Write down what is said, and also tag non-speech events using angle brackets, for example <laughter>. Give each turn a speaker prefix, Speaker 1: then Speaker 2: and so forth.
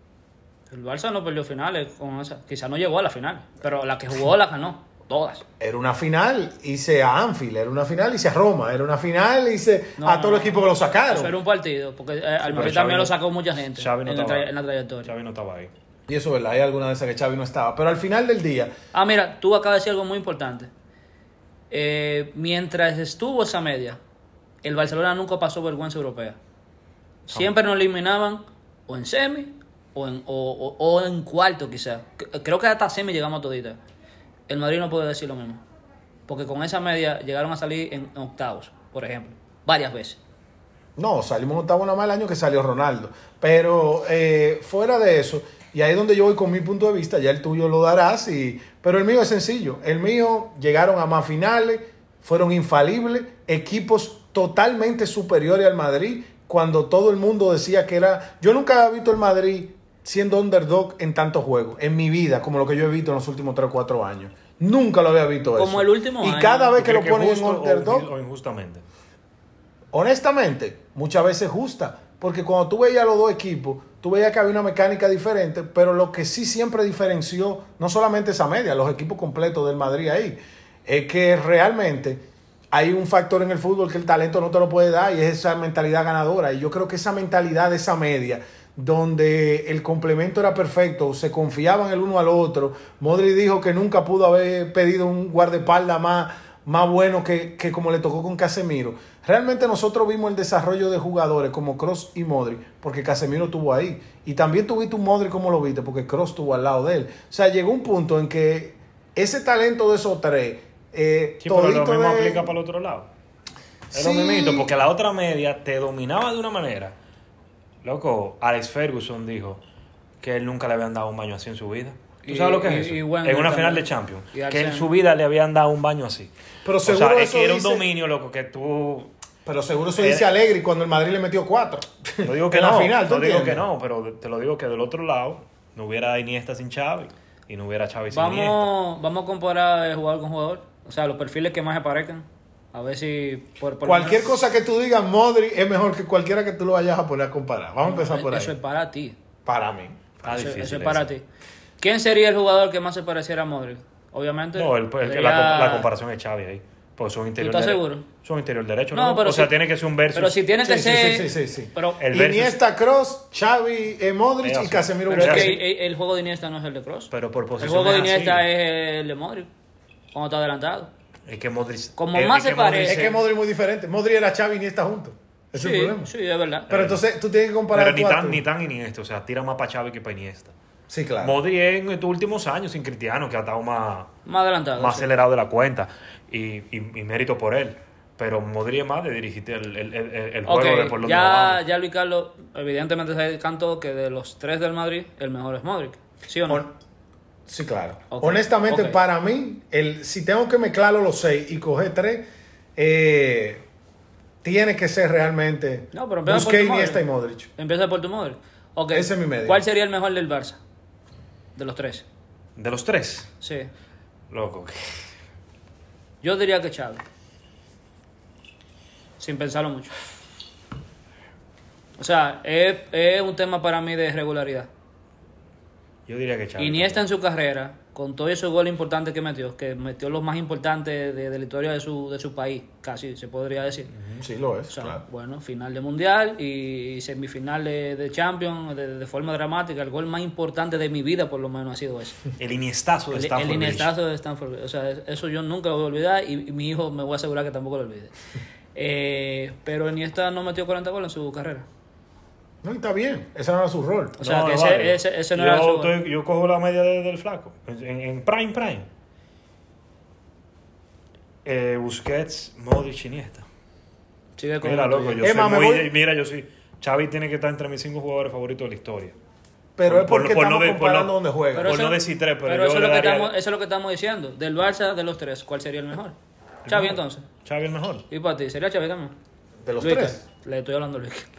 Speaker 1: El Barça no perdió finales con esa. Quizás no llegó a la final, pero la que jugó la ganó. Todas.
Speaker 2: Era una final, hice a Anfield, era una final, hice a Roma, era una final, hice
Speaker 1: No,
Speaker 2: a todos los
Speaker 1: no,
Speaker 2: equipos que lo sacaron.
Speaker 1: Eso era un partido, porque eh, al
Speaker 3: Xavi
Speaker 1: también
Speaker 3: no-
Speaker 1: lo sacó mucha gente
Speaker 3: Xavi no
Speaker 1: en, el
Speaker 3: estaba-
Speaker 1: en la trayectoria.
Speaker 3: Xavi no estaba ahí.
Speaker 2: Y eso es verdad, hay alguna de esas que Xavi no estaba. Pero al final del día,
Speaker 1: Ah, mira, tú acabas de decir algo muy importante. Eh, mientras estuvo esa media, el Barcelona nunca pasó vergüenza europea. Siempre nos eliminaban o en semi o en, o, en cuarto quizás. Creo que hasta semi llegamos todita. El Madrid no puede decir lo mismo. Porque con esa media llegaron a salir en, en octavos, por ejemplo. Varias veces.
Speaker 2: No, salimos en octavo nada más el año que salió Ronaldo. Pero eh, fuera de eso, y ahí es donde yo voy con mi punto de vista, ya el tuyo lo darás, y, pero el mío es sencillo. El mío llegaron a más finales, fueron infalibles, equipos totalmente superiores al Madrid, cuando todo el mundo decía que era... Yo nunca había visto el Madrid siendo underdog en tantos juegos, en mi vida, como lo que yo he visto en los últimos 3 o 4 años. Nunca lo había visto eso.
Speaker 1: Como el último
Speaker 2: Y
Speaker 1: año.
Speaker 2: cada vez
Speaker 3: ¿Tú
Speaker 2: que lo ponen en underdog,
Speaker 3: o injustamente?
Speaker 2: honestamente, muchas veces justa. Porque cuando tú veías los dos equipos, tú veías que había una mecánica diferente, pero lo que sí siempre diferenció, no solamente esa media, los equipos completos del Madrid ahí, es que realmente hay un factor en el fútbol que el talento no te lo puede dar y es esa mentalidad ganadora. Y yo creo que esa mentalidad esa media, donde el complemento era perfecto, se confiaban el uno al otro. Modri dijo que nunca pudo haber pedido un guardaespaldas más, más bueno que, que como le tocó con Casemiro. Realmente nosotros vimos el desarrollo de jugadores como Cross y Modri, porque Casemiro estuvo ahí. Y también tuviste un Modri como lo viste, porque Cross estuvo al lado de él. O sea, llegó un punto en que ese talento de esos tres, eh,
Speaker 3: Sí, pero lo mismo
Speaker 2: de-
Speaker 3: aplica para el otro lado. Es
Speaker 2: Sí.
Speaker 3: lo mismo, porque la otra media te dominaba de una manera. Loco, Alex Ferguson dijo que él nunca le habían dado un baño así en su vida. ¿Tú
Speaker 1: Y-
Speaker 3: sabes lo que
Speaker 1: y-
Speaker 3: es eso?
Speaker 1: y
Speaker 3: en una
Speaker 1: también.
Speaker 3: final de Champions. Que en su vida le habían dado un baño así.
Speaker 2: Pero
Speaker 3: o
Speaker 2: seguro
Speaker 3: sea, es
Speaker 2: eso
Speaker 3: que era un dominio, loco, que tú...
Speaker 2: Pero seguro eso
Speaker 3: Eh,
Speaker 2: dice Alegri cuando el Madrid le metió cuatro.
Speaker 3: No digo <laughs> que
Speaker 2: En
Speaker 3: no,
Speaker 2: la final, ¿tú
Speaker 3: no digo que no, pero te lo digo que del otro lado no hubiera Iniesta sin Xavi y no hubiera Xavi sin Iniesta.
Speaker 1: Vamos, vamos a comparar eh, jugador con jugador. O sea, los perfiles que más se parezcan. A ver si por,
Speaker 2: Cualquier
Speaker 1: menos-
Speaker 2: cosa que tú digas, Modri es mejor que cualquiera que tú lo vayas a poner a comparar. Vamos a empezar por ahí.
Speaker 1: Eso es para ti.
Speaker 2: Para mí.
Speaker 3: Está
Speaker 1: eso,
Speaker 3: difícil
Speaker 1: eso es para
Speaker 3: eso.
Speaker 1: ti. ¿Quién sería el jugador que más se pareciera a Modric? Obviamente.
Speaker 3: No, el- el-
Speaker 1: sería-
Speaker 3: la, comp- la comparación es Xavi ahí. Porque son interior
Speaker 1: estás
Speaker 3: dere-
Speaker 1: seguro?
Speaker 3: Son interior derecho,
Speaker 1: No,
Speaker 3: ¿no?
Speaker 1: pero
Speaker 3: o sea, tiene que ser un versus.
Speaker 1: Pero si tiene que
Speaker 2: Sí, sí,
Speaker 1: ser.
Speaker 2: sí, sí, sí.
Speaker 1: Pero,
Speaker 3: El
Speaker 2: Iniesta, Cross, Xavi, eh, Modric
Speaker 3: Es
Speaker 2: y. Casemiro.
Speaker 1: pero es
Speaker 2: Busquets.
Speaker 1: que el, el juego de Iniesta no es el de Cross.
Speaker 3: Pero por
Speaker 1: El
Speaker 3: posición
Speaker 1: juego de
Speaker 3: así.
Speaker 1: Iniesta es el de Modric. Cuando está adelantado.
Speaker 3: Es que Modric...
Speaker 1: Como
Speaker 3: es-
Speaker 1: más
Speaker 3: es
Speaker 1: se parece.
Speaker 2: Es que Modric es muy diferente. Modric era Xavi y Iniesta juntos. Es
Speaker 1: sí,
Speaker 2: el problema.
Speaker 1: sí, es verdad.
Speaker 2: Pero entonces tú tienes que comparar
Speaker 3: Pero ni
Speaker 2: cuatro.
Speaker 3: tan, ni tan Iniesta, o sea, tira más para Xavi que para Iniesta.
Speaker 2: Sí, claro.
Speaker 3: Modric en estos últimos años sin Cristiano, que ha estado más,
Speaker 1: más adelantado.
Speaker 3: más
Speaker 1: sí.
Speaker 3: acelerado de la cuenta. Y, y, y mérito por él. Pero Modric es más de dirigirte el, el, el, juego de por
Speaker 1: ya, ya Luis Carlos, evidentemente se cantó que de los tres del Madrid, el mejor es Modric. ¿Sí o no?
Speaker 2: Sí, claro. Honestamente, para mí, el, si tengo que mezclarlo los seis y coger tres, eh, tiene que ser realmente
Speaker 1: No, pero empieza por
Speaker 2: Busquets,
Speaker 1: tu
Speaker 2: Iniesta y
Speaker 1: Modric. Empieza por tu Modric. Ok.
Speaker 2: Ese es mi medio.
Speaker 1: ¿Cuál sería el mejor del Barça? De los tres.
Speaker 3: De los tres,
Speaker 1: Sí.
Speaker 3: loco.
Speaker 1: Yo diría que Xavi. Sin pensarlo mucho. O sea, es, es un tema para mí de regularidad.
Speaker 3: Yo diría que Xavi.
Speaker 1: Iniesta en su carrera, con todos esos goles importantes que metió, que metió los más importantes de, de la historia de su, de su país, casi se podría decir.
Speaker 2: Sí, lo
Speaker 1: O
Speaker 2: es,
Speaker 1: sea,
Speaker 2: claro.
Speaker 1: bueno, final de mundial y semifinal de, de Champions de, de forma dramática. El gol más importante de mi vida, por lo menos, ha sido ese.
Speaker 3: El Iniestazo de
Speaker 1: El,
Speaker 3: Stanford
Speaker 1: el
Speaker 3: Bridge.
Speaker 1: Iniestazo de Stanford. O sea, eso yo nunca lo voy a olvidar y, y mi hijo me voy a asegurar que tampoco lo olvide. <laughs> Eh, pero Iniesta no metió 40 goles en su carrera.
Speaker 2: No, está bien. Ese no era su rol.
Speaker 1: O sea,
Speaker 3: No,
Speaker 1: que
Speaker 3: no
Speaker 1: ese,
Speaker 3: vale.
Speaker 1: ese, ese no
Speaker 3: yo,
Speaker 1: era su...
Speaker 3: estoy- yo cojo la media de- del flaco. En, en prime, prime. Eh, Busquets, Modric, Iniesta.
Speaker 1: Sigue con
Speaker 3: Mira, loco, yo soy muy...
Speaker 2: voy-
Speaker 3: Mira, yo sí. Xavi tiene que estar entre mis cinco jugadores favoritos de la historia.
Speaker 2: Pero
Speaker 3: por-
Speaker 2: es porque
Speaker 3: por no
Speaker 2: estamos
Speaker 3: de- por
Speaker 2: comparando
Speaker 3: no-
Speaker 2: donde juega.
Speaker 1: Pero
Speaker 3: por
Speaker 1: eso-
Speaker 3: no decir tres, pero yo
Speaker 1: eso, es lo que
Speaker 3: daría-
Speaker 1: estamos, eso es lo que estamos diciendo. Del Barça, de los tres, ¿cuál sería el mejor? Xavi, entonces.
Speaker 3: Xavi el mejor.
Speaker 1: ¿Y para ti? ¿Sería Xavi también?
Speaker 2: de los
Speaker 1: Luis,
Speaker 2: tres.
Speaker 1: Le estoy hablando a Luis.